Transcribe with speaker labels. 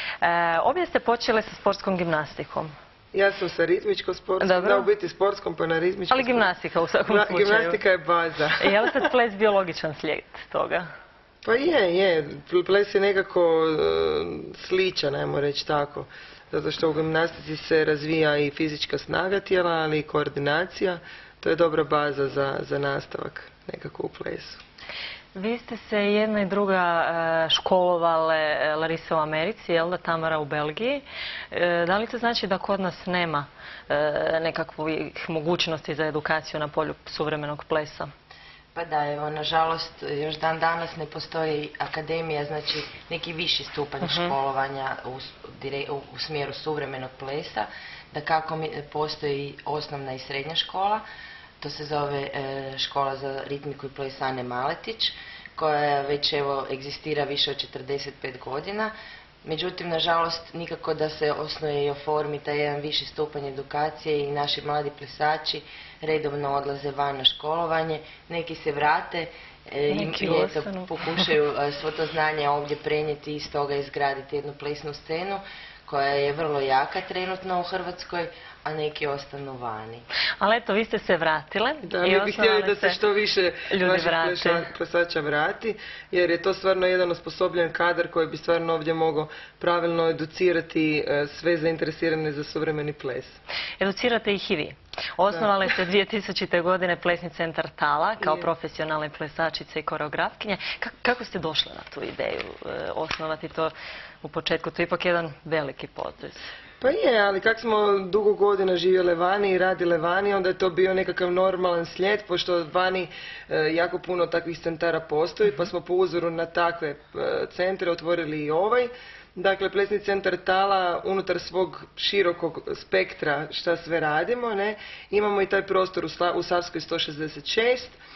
Speaker 1: E, obje ste počele sa sportskom gimnastikom,
Speaker 2: Ja sam sa ritmičkom sportskom,
Speaker 1: Dobro.
Speaker 2: da u biti sportskom pa na ritmičkom.
Speaker 1: ali gimnastika u svakom slučaju.
Speaker 2: Gimnastika je baza.
Speaker 1: Je li sad ples biologičan slijed toga?
Speaker 2: Pa je, je. Ples je nekako e, sličan, ajmo reći tako. Zato što u gimnastici se razvija i fizička snaga tijela, ali i koordinacija. To je dobra baza za, za nastavak nekako u plesu.
Speaker 1: Vi ste se jedna i druga e, školovale, e, Larisa u Americi, jel da, Tamara u Belgiji. E, Da li to znači da kod nas nema nekakvih mogućnosti za edukaciju na polju suvremenog plesa?
Speaker 3: Pa da, evo, nažalost, još dan danas ne postoji akademija, znači neki viši stupanj školovanja u, dire- u, u smjeru suvremenog plesa, da kako mi, postoji osnovna i srednja škola, to se zove e, škola za ritmiku i ples Ane Maletić, koja već evo egzistira više od 45 godina. Međutim, nažalost, nikako da se osnuje i oformi taj jedan viši stupanj edukacije i naši mladi plesači redovno odlaze van na školovanje, neki se vrate e, i,
Speaker 1: Neki
Speaker 3: i eto,
Speaker 1: ostanu.
Speaker 3: pokušaju e, svo to znanje ovdje prenijeti i iz toga izgraditi jednu plesnu scenu koja je vrlo jaka trenutno u Hrvatskoj, a neki ostanu vani.
Speaker 1: Ali eto, vi ste se vratile
Speaker 2: Da,
Speaker 1: i
Speaker 2: mi bi htjeli da se što više
Speaker 1: ljudi
Speaker 2: naših
Speaker 1: vrate.
Speaker 2: pleša- plesača vrati, jer je to stvarno jedan osposobljen kadar koji bi stvarno ovdje mogao pravilno educirati e, sve zainteresirane za suvremeni ples.
Speaker 1: Educirate ih i vi. Osnovali ste 2000. godine plesni centar Tala kao profesionalne plesačice i koreografkinje. Ka- kako ste došle na tu ideju e, osnovati to u početku? To je ipak jedan veliki potez.
Speaker 2: Pa je, ali kak smo dugo godina živjele vani i radile vani, onda je to bio nekakav normalan slijed, pošto vani e, jako puno takvih centara postoji, pa smo po uzoru na takve e, centre otvorili i ovaj. Dakle, plesni centar Tala unutar svog širokog spektra šta sve radimo, ne, imamo i taj prostor u, Sla- u Savskoj 166,